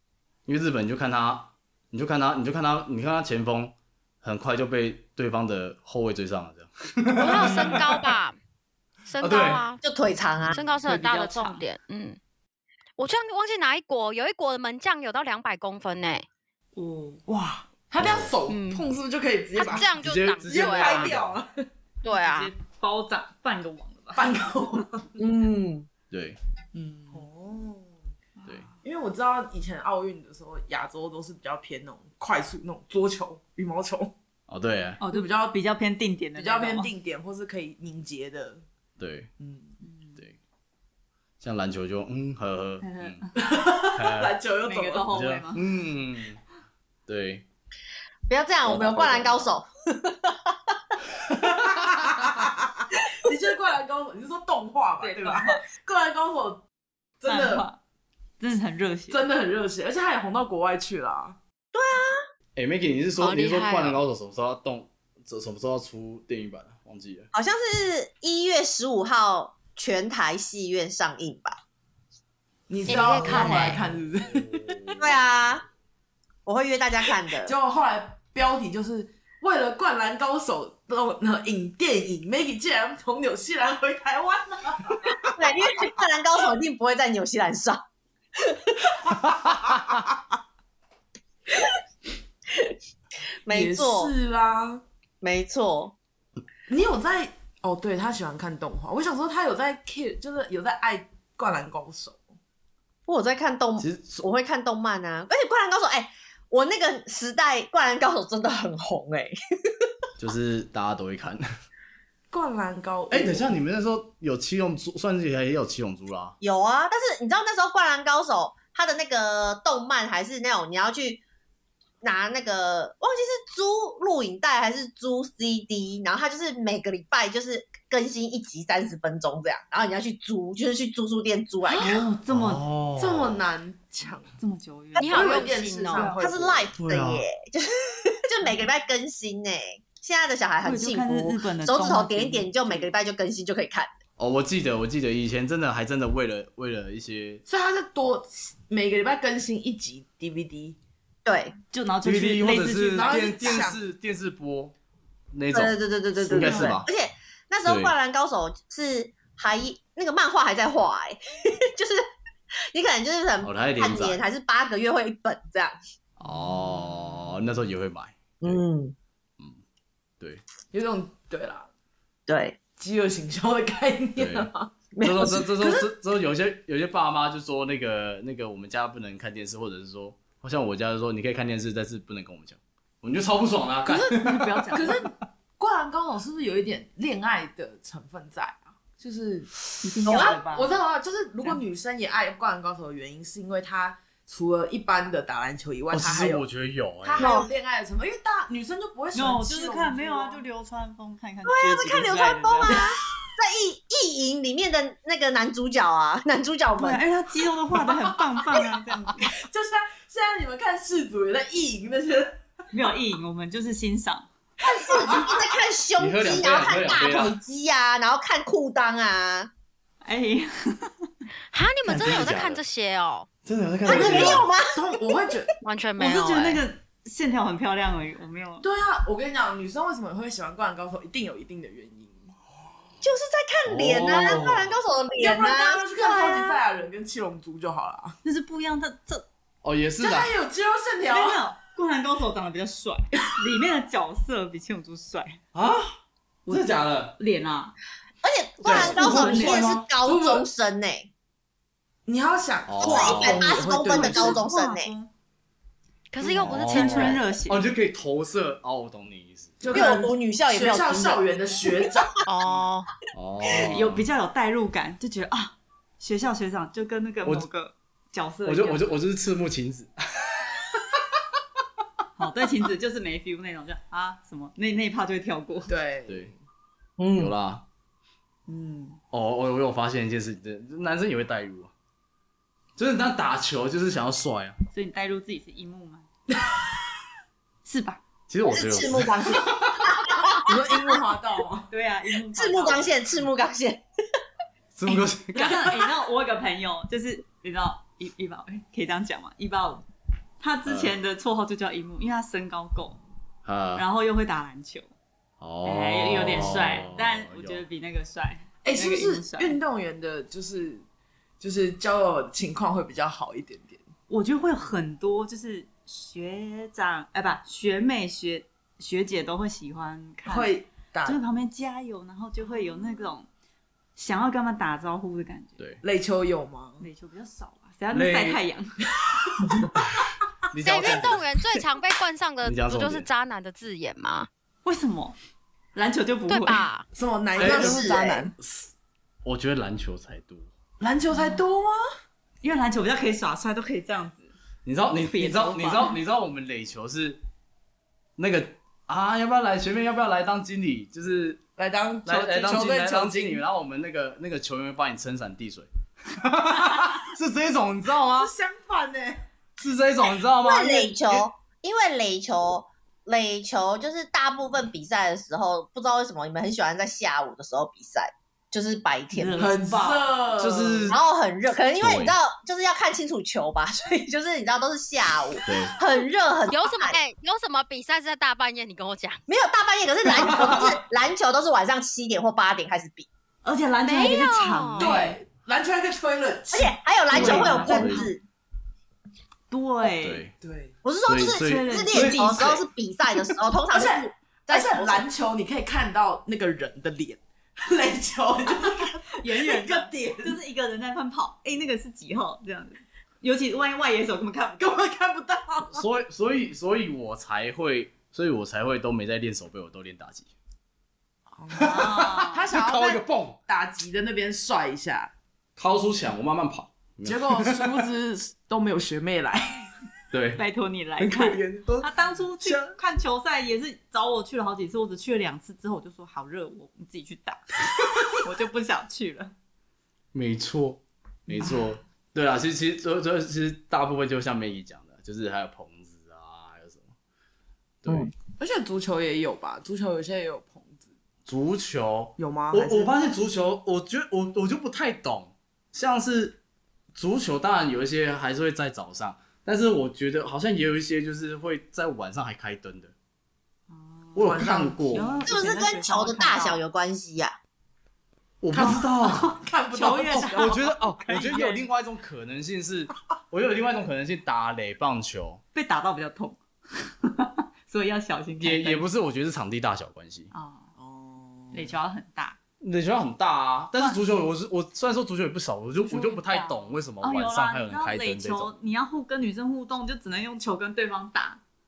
因为日本你就看他，你就看他，你就看他，你看他前锋很快就被对方的后卫追上了，这样我还有身高吧，身高啊，就腿长啊，身高是很大的会比较重长点。嗯，我居然忘记哪一国，有一国的门将有到两百公分呢、哦，哇，他这样手嗯碰是不是就可以直接把他这样就直接挡直直接接住了、拍啊。掉了？对啊直，接包长半个网了吧？ 半空。嗯，对嗯，哦，对，因为我知道以前奥运的时候，亚洲都是比较偏那种快速那种桌球、羽毛球，哦对啊哦，就比较比较偏定点的比那较种，啊偏定点或是可以凝结的。对嗯，对，像篮球就嗯呵呵，呵呵嗯 篮球又每怎么个都了？ 后我就卫吗？嗯，对，不要这样，我们有灌篮高手，你觉得《灌篮高手》你是说动画吧？对对吧？《灌篮高手》真漫的画，真是很热血，真的很热血，而且他也红到国外去了啊。哎、m a g g i e 你是好说你是厉说害《灌篮哦高手》什么时候要动，什什么时候要出电影版啊？忘记了。好像是一月十五号全台戏院上映吧？你知道你可以看后来欸看是不是？ 对啊，我会约大家看的结。果后来标题就是为了《灌篮高手》的那影电影，Maggie 竟然从纽西兰回台湾了。对，因为灌篮高手一定不会在纽西兰上。 没错也，是啦。没错，你有在哦？对他喜欢看动画，我想说他有在 care，就是有在爱《灌篮高手》。我在看动，其实我会看动漫啊，而且《灌篮高手》哎、我那个时代《灌篮高手》真的很红哎、就是大家都会看。 灌篮高，哎、等一下，你们那时候有七龙珠，算是也有七龙珠啦。有啊，但是你知道那时候《灌篮高手》它的那个动漫还是那种你要去拿那个忘记是租录影带还是租 CD，然后它就是每个礼拜就是更新一集三十分钟这样，然后你要去租，就是去租书店租来啊看。哦，这么哦这么难抢，这么久远，你好我以为哦用电视心上哦。会它是播 live 的对啊耶，就是就每个礼拜更新呢。现在的小孩很幸我有看福日本，的手指头动画点一节目点就每个礼拜就更新就可以看。哦，我记得，我记得以前真的还真的为了为了一些所以他是多每个礼拜更新一集 DVD，对，就然后哦就 DVD 去或类者似是去然后电去抢电视电视播那种对对对对对对应对该是对。吧而且那时候《对灌篮高手》是还那个漫画还在画哎、 就是你可能就是很哦它还半连载年还是八个月会一本这样。哦，那时候也会买。嗯，对，有种对啦，对，饥饿行销的概念啊。没这时有候这这时候这这时候有些有些爸妈就说那个那个我们家不能看电视，或者是说，好像我家就说你可以看电视，但是不能跟我们讲，我们就超不爽啦、啊。干你不要讲， 可是《灌篮高手》是不是有一点恋爱的成分在啊？就是一定我要的吧？我知道啊，就是如果女生也爱《灌篮高手》的原因，是因为她除了一般的打篮球以外，哦，其她还实有我觉得有哎、她还有恋爱的成分，因为大女生就不会喜没欢有，七就是龙看珠没有啊，就流川枫看看。对啊，就看流川枫啊， 在意意淫里面的那个男主角啊， 男主角对，们，哎，他肌肉都画的很棒棒啊，这样子。就像现在你们看世祖也在意淫那些，没有意淫，我们就是欣赏。我已经在看胸你喝肌，然两杯啊后看大腿肌啊，然后看裤裆啊，哎，哈，你们真的有真的在假看的这些哦？真的在看啊，这你个没有吗？我会觉得完全我没有、欸。是觉得那个线条很漂亮而已，我没有。对啊，我跟你讲，女生为什么会喜欢《灌篮高手》，一定有一定的原因，就是在看脸啊，哦灌篮高手的要脸不然大啊家，就去看《超级对赛啊亚人》跟《七龙珠》就好了。那是不一样，他这哦，也是啊就的他。也有肌肉线条哎没啊有没。有，《灌篮高手》长得比较帅， 里面的角色比七龙珠帅。啊？真的假的？脸啊，而且灌篮高手里面是高中生欸呢、你要想，哦就是一百八十公分的高中生呢、可是又不是欸哦青青春春人，热血哦，你就可以投射哦，我懂你意思。就六看读女校也没学有校听校园的学 长，哦，哦，有比较有代入感，就觉得啊，学校学长就跟那个某我个角色一我样。就我就我就是赤木晴子，好对晴子就是没 feel 那种，就啊什么那那一趴就会跳过。对，对，有嗯，啦。嗯，哦，我我有发现一件事情，真的男生也会代入啊，就是那打球就是想要帅啊。所以你带入自己是樱 木吗？是吧？其实我觉是得赤我木刚宪，你说樱木花道 吗？对啊，樱木赤木刚宪，赤木刚宪， 赤木哥， 加上哎，你知道我有个朋友，就是你知道一一八五，哎可以这样讲吗？一八五，他之前的绰号就叫樱木，因为他身高够， 啊，然后又会打篮球，哦，哎，有点帅，但我觉得有比那个帅。哎、是不那个樱木是帅运动员的就是就是交友情况会比较好一点点？我觉得会有很多就是学长哎，不学妹学学姐都会喜欢看，会打就在旁边加油，然后就会有那种想要跟他们打招呼的感觉。对，垒球有吗？垒球比较少吧，谁要去晒太阳？ 你对讲到运动员最常被冠上的你讲不就重是点渣男的字眼吗？为什么篮球就不对会？ 吧？什么男哎生就是渣男？ 我觉得篮球才多。篮球才多吗？因为篮球比较可以耍帅，都可以这样子。你知道你别你知道头发你知道你知道我们垒球是那个啊，要不要来学妹？要不要来当经理？就是来当球来来当球经队来球当经理，经，然后我们那个那个球员会帮你撑伞递水， 是这种你知 道吗是？相反呢、是这种你知道因吗？为垒球，因为垒球，垒球就是大部分比赛的时候，不知道为什么你们很喜欢在下午的时候比赛，就是白天。热很色，嗯就是然后很热，可能因为你知对道，就是要看清楚球吧， 所以就是你知道都是下午，对，很热很有什么哎、有什么比赛是在大半夜？你跟我讲，没有大半夜，可是篮 球都是篮球都是晚上七点或八点开始比，而且篮球还可以场内，对篮球还可以吹冷气而且，还有篮球会有棍子，对对，对，我是说就所是以所以是人练球的时所候以是比赛的时候，通常而就且是而在且篮球你可以看到那个人的脸，垒球就是圆一圆个的，点，就是一个人在奔跑。哎，那个是几号？这样子，尤其万一外野手根本看不根到。本看不到。所以所以所以我才会，所以我才会都没在练手背，我都练打击，啊他想要敲一个在蹦，打击的那边帅一下，掏出墙，我慢慢跑。没结有果殊不知都没有学妹来，对，拜托你来很可看。怜。都他当初去想看球赛也是找我去了好几次，我只去了两次之后，我就说好热，我你自己去 打，我就不想去了。没错，没错，对啊，其实其实最最其实大部分就像 Maggie 讲的，就是还有棚子啊，还有什么，对，嗯而且足球也有吧，足球有些也有棚子，足球，有吗？我还是我发现足球，我觉得我我就不太懂，像是足球，当然有一些还是会在早上，但是我觉得好像也有一些就是会在晚上还开灯的，我有看过，是不是跟球的大小有关系呀？我不知道，看不到球员哦我觉得哦，我觉得有另外一种可能性是，我有另外一种可能性打垒棒球，被打到比较痛， 所以要小心开也灯。也不是，我觉得是场地大小关系。啊，哦垒球要很大垒球很大啊，但是足球我是我虽然说足球也不少，我就足我球也就不太大懂为什么哦，有晚上还有啦，你知人道开垒灯这种。球你要互跟女生互动，就只能用球跟对方打，